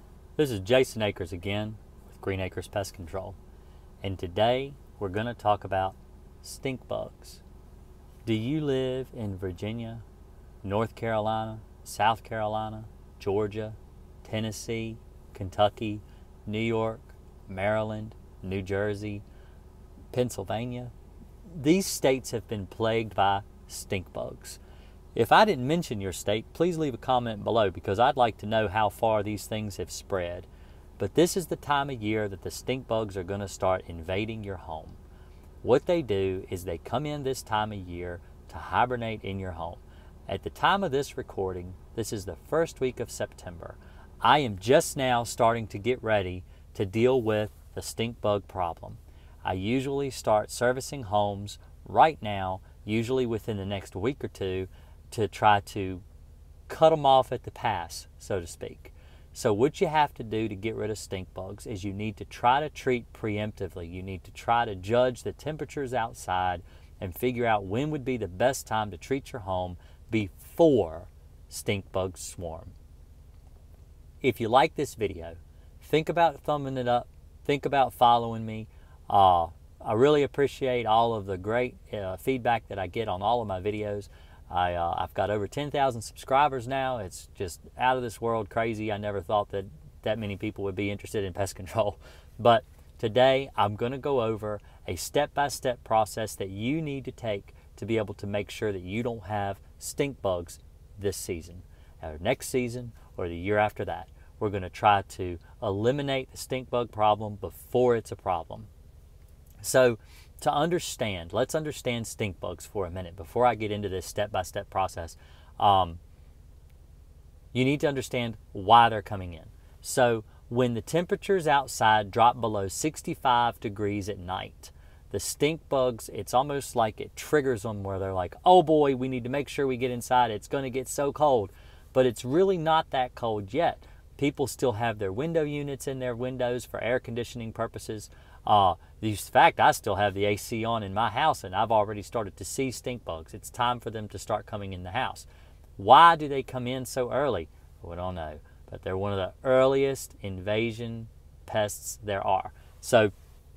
this is Jason Akers again with Green Akers Pest Control, and today we're going to talk about stink bugs. Do you live in Virginia, North Carolina, South Carolina, Georgia, Tennessee, Kentucky, New York, Maryland, New Jersey, Pennsylvania? These states have been plagued by stink bugs. If I didn't mention your state, please leave a comment below because I'd like to know how far these things have spread. But this is the time of year that the stink bugs are going to start invading your home. What they do is they come in this time of year to hibernate in your home. At the time of this recording, this is the first week of September. I am just now starting to get ready to deal with the stink bug problem. I usually start servicing homes right now, usually within the next week or two, to try to cut them off at the pass, so to speak. So, what you have to do to get rid of stink bugs is you need to try to treat preemptively. You need to try to judge the temperatures outside and figure out when would be the best time to treat your home before stink bugs swarm. If you like this video, think about thumbing it up, think about following me. Uh, I really appreciate all of the great uh, feedback that I get on all of my videos. I, uh, I've got over 10,000 subscribers now. It's just out of this world crazy. I never thought that that many people would be interested in pest control. But today I'm going to go over a step by step process that you need to take to be able to make sure that you don't have stink bugs this season, or next season, or the year after that. We're going to try to eliminate the stink bug problem before it's a problem. So, to understand, let's understand stink bugs for a minute before I get into this step by step process. Um, you need to understand why they're coming in. So, when the temperatures outside drop below 65 degrees at night, the stink bugs, it's almost like it triggers them where they're like, oh boy, we need to make sure we get inside. It's going to get so cold. But it's really not that cold yet. People still have their window units in their windows for air conditioning purposes. Uh, the fact, I still have the AC on in my house and I've already started to see stink bugs. It's time for them to start coming in the house. Why do they come in so early? We don't know, but they're one of the earliest invasion pests there are. So,